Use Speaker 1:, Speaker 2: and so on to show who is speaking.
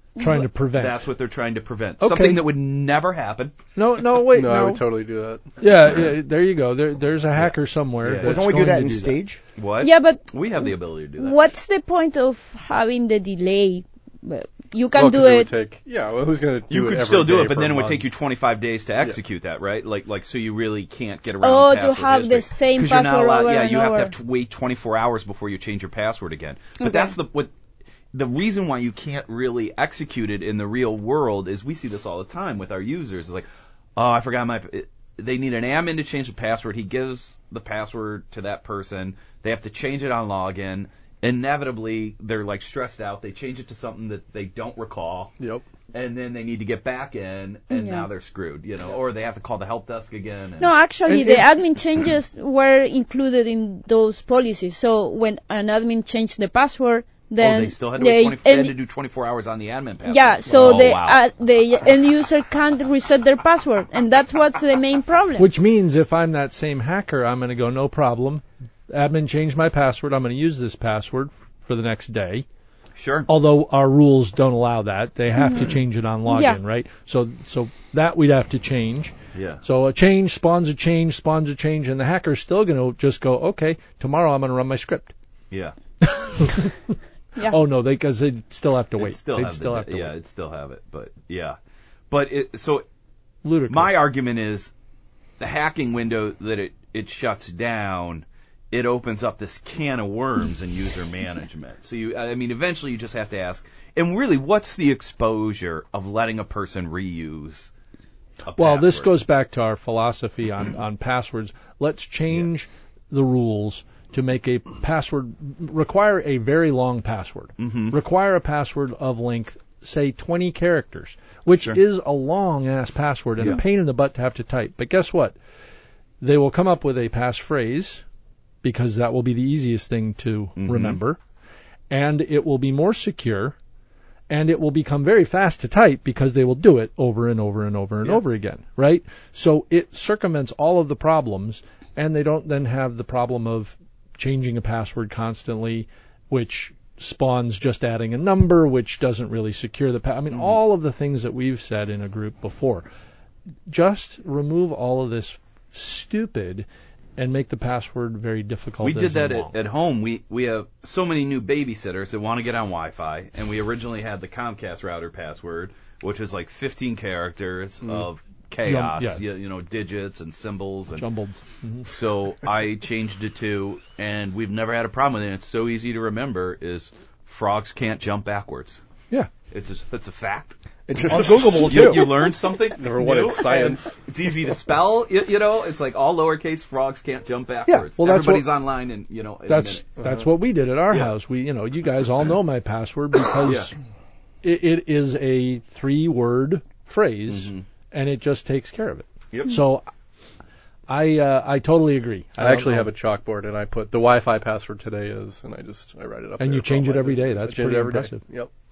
Speaker 1: Trying to prevent.
Speaker 2: that's what they're trying to prevent.
Speaker 1: Okay.
Speaker 2: Something that would never happen.
Speaker 1: no, no, wait,
Speaker 3: No,
Speaker 1: no.
Speaker 3: I would totally do that.
Speaker 1: yeah, yeah, there you go. There, there's a hacker somewhere.
Speaker 2: Yeah.
Speaker 1: that's
Speaker 4: Well, don't we do that in
Speaker 1: do
Speaker 4: stage?
Speaker 2: What?
Speaker 5: Yeah, but
Speaker 2: We have the ability to do that.
Speaker 5: what's the point of having the delay? You can
Speaker 3: well,
Speaker 5: do
Speaker 3: 'cause
Speaker 5: it.
Speaker 3: would take, yeah, well, who's going to do it?
Speaker 2: you could
Speaker 3: every
Speaker 2: still do it, but then it would take you 25 days to execute that, right? Like, like so you really can't get around.
Speaker 5: Oh, to
Speaker 2: password
Speaker 5: have the
Speaker 2: history.
Speaker 5: same
Speaker 2: 'Cause you're not
Speaker 5: password
Speaker 2: allowed-
Speaker 5: over
Speaker 2: Yeah,
Speaker 5: and
Speaker 2: you have to have to wait 24 hours before you change your password again. But
Speaker 5: Okay.
Speaker 2: that's the what the reason why you can't really execute it in the real world is we see this all the time with our users. It's like, oh, I forgot my. They need an admin to change the password. He gives the password to that person. They have to change it on login. Inevitably, they're like stressed out. They change it to something that they don't recall
Speaker 3: Yep.
Speaker 2: and then they need to get back in, and
Speaker 5: Yeah.
Speaker 2: now they're screwed, you know, or they have to call the help desk again. And,
Speaker 5: No, actually,
Speaker 1: And-
Speaker 5: the admin changes were included in those policies. So when an admin changed the password,
Speaker 2: oh, they still had to, wait 20, they had to do 24 hours on the admin password.
Speaker 5: yeah, so
Speaker 2: oh,
Speaker 5: the
Speaker 2: wow.
Speaker 5: uh, the end user can't reset their password, and that's what's the main problem.
Speaker 1: Which means if I'm that same hacker, I'm going to go, no problem. Admin changed my password. I'm going to use this password for the next day.
Speaker 2: sure.
Speaker 1: Although our rules don't allow that, they have to change it on login,
Speaker 5: Yeah.
Speaker 1: right? So, so that we'd have to change.
Speaker 2: Yeah.
Speaker 1: So a change spawns a change, spawns a change, and the hacker's still going to just go, okay, tomorrow I'm going to run my script.
Speaker 2: Yeah.
Speaker 5: Yeah.
Speaker 1: Oh no, they because they still have to wait.
Speaker 2: It'd still
Speaker 1: They'd
Speaker 2: have
Speaker 1: still
Speaker 2: the,
Speaker 1: have to
Speaker 2: yeah,
Speaker 1: wait.
Speaker 2: it'd still have it, but yeah. But it, so
Speaker 1: Ludicrous.
Speaker 2: my argument is the hacking window that it, it shuts down, it opens up this can of worms in user management. So you, I mean, eventually you just have to ask, and really, what's the exposure of letting a person reuse?
Speaker 1: Well, this goes back to our philosophy on, on passwords. Let's change the rules to make a password require a very long password.
Speaker 2: Mhm.
Speaker 1: Require a password of length, say 20 characters, which
Speaker 2: Sure.
Speaker 1: is a long ass password and
Speaker 2: Yeah.
Speaker 1: a pain in the butt to have to type. But guess what? They will come up with a passphrase because that will be the easiest thing to
Speaker 2: Mhm.
Speaker 1: remember, and it will be more secure and it will become very fast to type because they will do it over and over and over and
Speaker 2: Yeah.
Speaker 1: over again, right? So it circumvents all of the problems, and they don't then have the problem of changing a password constantly, which spawns just adding a number, which doesn't really secure the. Pa- I mean, mm-hmm. all of the things that we've said in a group before. Just remove all of this stupid and make the password very difficult.
Speaker 2: We did that at, at home. We we have so many new babysitters that want to get on Wi-Fi, and we originally had the Comcast router password, which is like 15 characters mm-hmm. of chaos,
Speaker 1: yeah.
Speaker 2: you, you know, digits and symbols, and
Speaker 1: jumbled. Mhm.
Speaker 2: so I changed it to, and we've never had a problem with it. It's so easy to remember. Is frogs can't jump backwards.
Speaker 1: Yeah.
Speaker 2: It's a, it's a fact.
Speaker 4: It's ungoogleable
Speaker 2: You,
Speaker 4: too.
Speaker 2: you learn something.
Speaker 3: Number one, it's science.
Speaker 2: It's easy to spell. You, you know, it's like all lowercase frogs can't jump backwards.
Speaker 1: Yeah, well, that's
Speaker 2: Everybody's
Speaker 1: what-
Speaker 2: online, and you know,
Speaker 1: That's that's what we did at our
Speaker 2: Yeah.
Speaker 1: house. We, you know, you guys all know my password because
Speaker 2: Yeah.
Speaker 1: it, it is a three-word phrase,
Speaker 2: Mhm.
Speaker 1: And it just takes care of it.
Speaker 2: Yep.
Speaker 1: So I uh, I totally agree.
Speaker 3: I actually have a chalkboard and I put the Wi-Fi password today is, and I just I write it up.
Speaker 1: And you change it every day.
Speaker 3: visitors.
Speaker 1: That's pretty
Speaker 3: it every day.
Speaker 1: impressive.
Speaker 3: Yep.